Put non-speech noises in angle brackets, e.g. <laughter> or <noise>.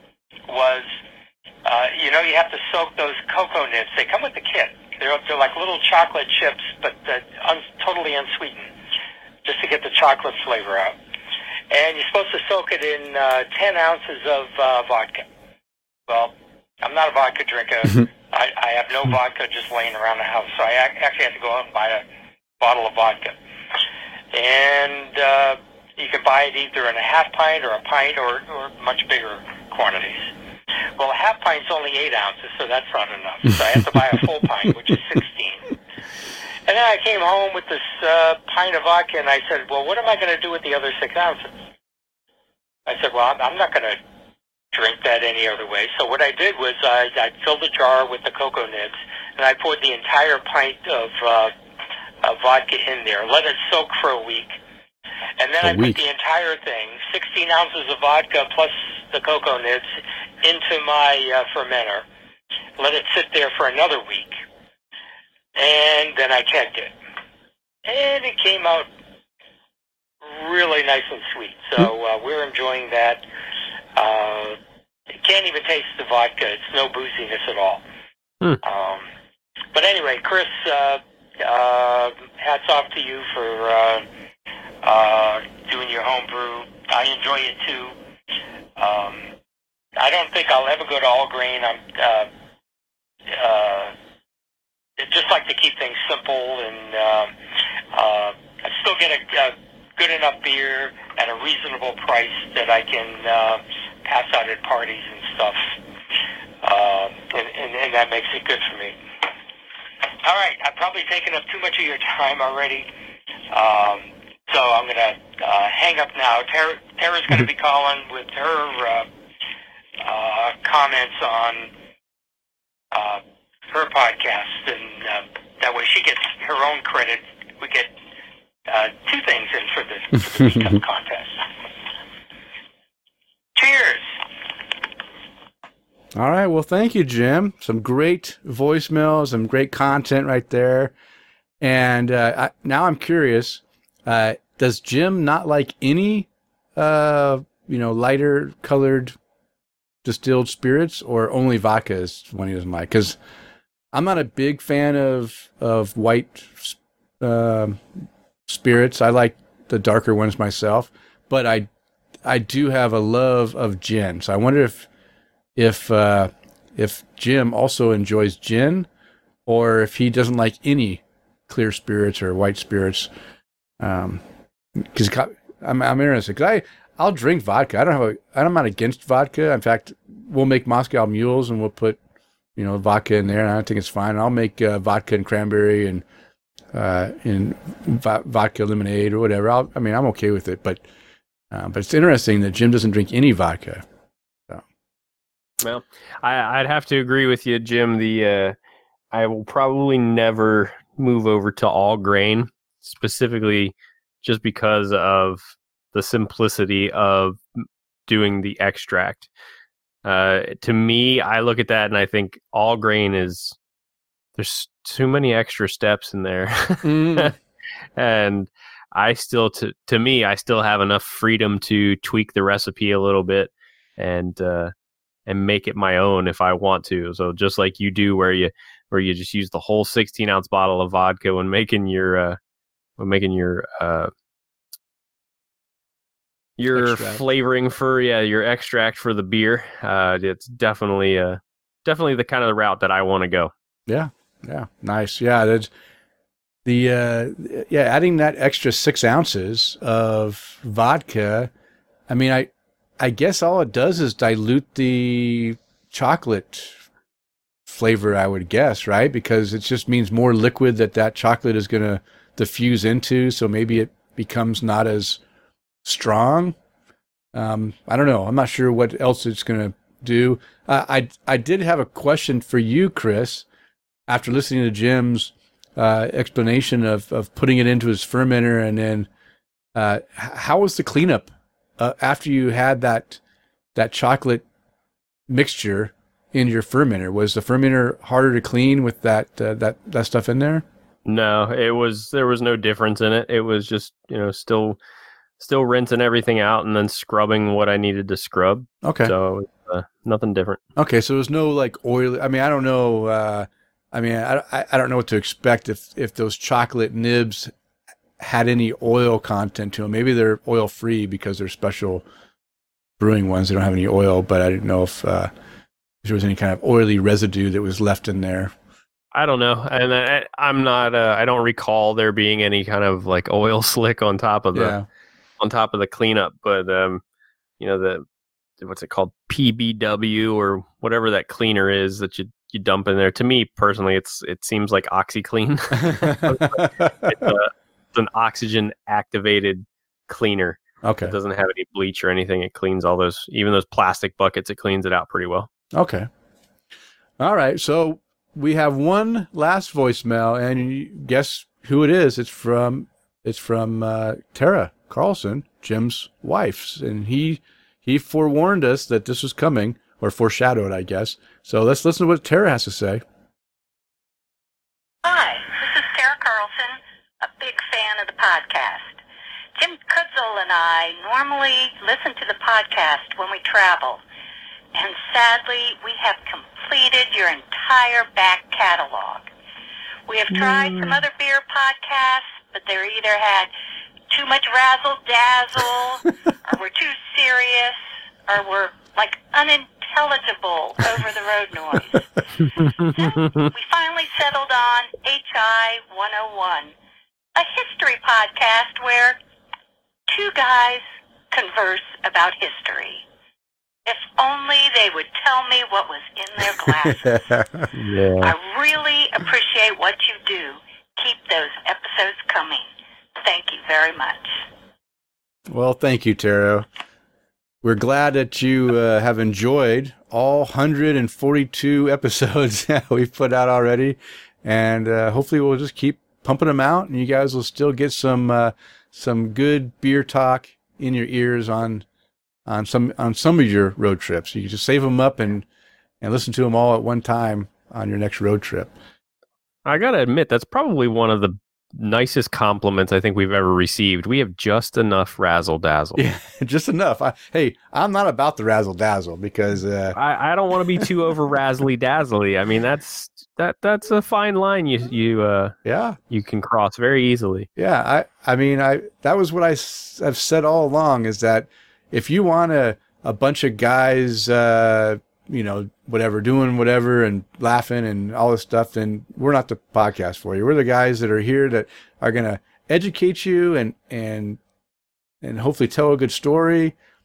was, uh, you know, you have to soak those cocoa nibs. They come with the kit. They're, they're like little chocolate chips, but uh, un- totally unsweetened, just to get the chocolate flavor out. And you're supposed to soak it in uh, 10 ounces of uh, vodka. Well, I'm not a vodka drinker. I, I have no vodka just laying around the house, so I ac- actually had to go out and buy a bottle of vodka. And uh, you can buy it either in a half pint or a pint or, or much bigger quantities. Well, a half pint's only eight ounces, so that's not enough. So I have to buy a full <laughs> pint, which is 16. And then I came home with this uh, pint of vodka, and I said, well, what am I going to do with the other six ounces? I said, well, I'm, I'm not going to drink that any other way. So what I did was I, I filled a jar with the cocoa nibs, and I poured the entire pint of uh, uh, vodka in there, let it soak for a week, and then A I week. put the entire thing, 16 ounces of vodka plus the cocoa nibs, into my uh, fermenter, let it sit there for another week, and then I kegged it. And it came out really nice and sweet. So uh, we're enjoying that. Uh, can't even taste the vodka. It's no booziness at all. Hmm. Um, but anyway, Chris, uh, uh, hats off to you for uh, uh, doing your homebrew. I enjoy it too. Um, I don't think I'll ever go to all grain. I'm uh, uh, just like to keep things simple, and uh, uh, I still get a, a good enough beer at a reasonable price that I can uh, pass out at parties and stuff, uh, and, and, and that makes it good for me. All right, I've probably taken up too much of your <laughs> time already, um, so I'm going to uh, hang up now. Tara, Tara's going to be calling with her uh, uh, comments on uh, her podcast, and uh, that way she gets her own credit. We get uh, two things in for the, for the Beat Cup contest. Cheers! All right. Well, thank you, Jim. Some great voicemails, some great content right there. And uh, I, now I'm curious: uh, Does Jim not like any, uh, you know, lighter colored distilled spirits, or only vodka is one he doesn't like? Because I'm not a big fan of of white um spirits. I like the darker ones myself, but I I do have a love of gin. So I wonder if if uh, if Jim also enjoys gin, or if he doesn't like any clear spirits or white spirits. Um, because I'm I'm interested. Because I I'll drink vodka. I don't have a I'm not against vodka. In fact, we'll make Moscow mules and we'll put you know vodka in there, and I think it's fine. I'll make uh, vodka and cranberry and uh, vo- vodka lemonade or whatever. I'll, I mean, I'm okay with it, but uh, but it's interesting that Jim doesn't drink any vodka. Well, I, I'd have to agree with you, Jim. The uh, I will probably never move over to all grain, specifically just because of the simplicity of doing the extract. Uh, to me, I look at that and I think all grain is there's too many extra steps in there, <laughs> and I still to to me I still have enough freedom to tweak the recipe a little bit and uh, and make it my own if I want to. So just like you do, where you where you just use the whole 16 ounce bottle of vodka when making your uh, when making your uh, your Extract. flavoring for yeah your extract for the beer. Uh, it's definitely uh definitely the kind of the route that I want to go. Yeah, yeah, nice. Yeah, that's the uh, yeah. Adding that extra six ounces of vodka. I mean, I I guess all it does is dilute the chocolate flavor. I would guess, right? Because it just means more liquid that that chocolate is gonna the fuse into, so maybe it becomes not as strong. Um, I don't know. I'm not sure what else it's going to do. Uh, I I did have a question for you, Chris. After listening to Jim's uh, explanation of of putting it into his fermenter, and then uh, how was the cleanup uh, after you had that that chocolate mixture in your fermenter? Was the fermenter harder to clean with that uh, that that stuff in there? No, it was there was no difference in it. It was just you know still still rinsing everything out and then scrubbing what I needed to scrub. Okay. So uh, nothing different. Okay, so there's no like oil. I mean, I don't know. Uh, I mean, I, I I don't know what to expect if if those chocolate nibs had any oil content to them. Maybe they're oil free because they're special brewing ones. They don't have any oil, but I didn't know if, uh, if there was any kind of oily residue that was left in there. I don't know, and I, I'm not. Uh, I don't recall there being any kind of like oil <laughs> slick on top of the Yeah. on top of the cleanup. But um, you know the what's it called PBW or whatever that cleaner is that you you dump in there. To me personally, it's it seems like OxiClean. <laughs> it's, a, it's an oxygen activated cleaner. okay. It doesn't have any bleach or anything. It cleans all those, even those plastic buckets. It cleans it out pretty well. Okay. All right. So we have one last voicemail, and guess who it is? It's from it's from uh, Tara Carlson, Jim's wife, and he he forewarned us that this was coming, or foreshadowed, I guess. So let's listen to what Tara has to say. Hi, this is Tara Carlson, a big fan of the podcast. Jim Kudzel and I normally listen to the podcast when we travel, and sadly, we have completed your entire back catalog. We have tried some mm. other beer podcasts, but they either had too much razzle dazzle, <laughs> or were too serious, or were like unintelligible over the road noise. so <laughs> we finally settled on HI 101, a history podcast where two guys converse about history. If only they would tell me what was in their glasses. <laughs> Yeah. I really appreciate what you do. Keep those episodes coming. Thank you very much. Well, thank you, Tara. We're glad that you uh, have enjoyed all 142 <laughs> episodes that we've put out already, and uh, hopefully we'll just keep pumping them out, and you guys will still get some uh, some good beer talk in your ears on on some on some of your road trips. You can just save them up and and listen to them all at one time on your next road trip. I gotta admit, that's probably one of the nicest compliments I think we've ever received. We have just enough razzle dazzle. Yeah, <laughs> just enough. I, hey, I'm not about the razzle dazzle because uh, I, I don't want to be too over razzly dazzly. I mean, that's that that's a fine line you you uh yeah, you can cross very easily. Yeah, I I mean I that was what I s- have said all along is that if you want a a bunch of guys uh you know whatever doing whatever and laughing and all this stuff then we're not the podcast for you. We're the guys that are here that are going to educate you and and and hopefully tell a good story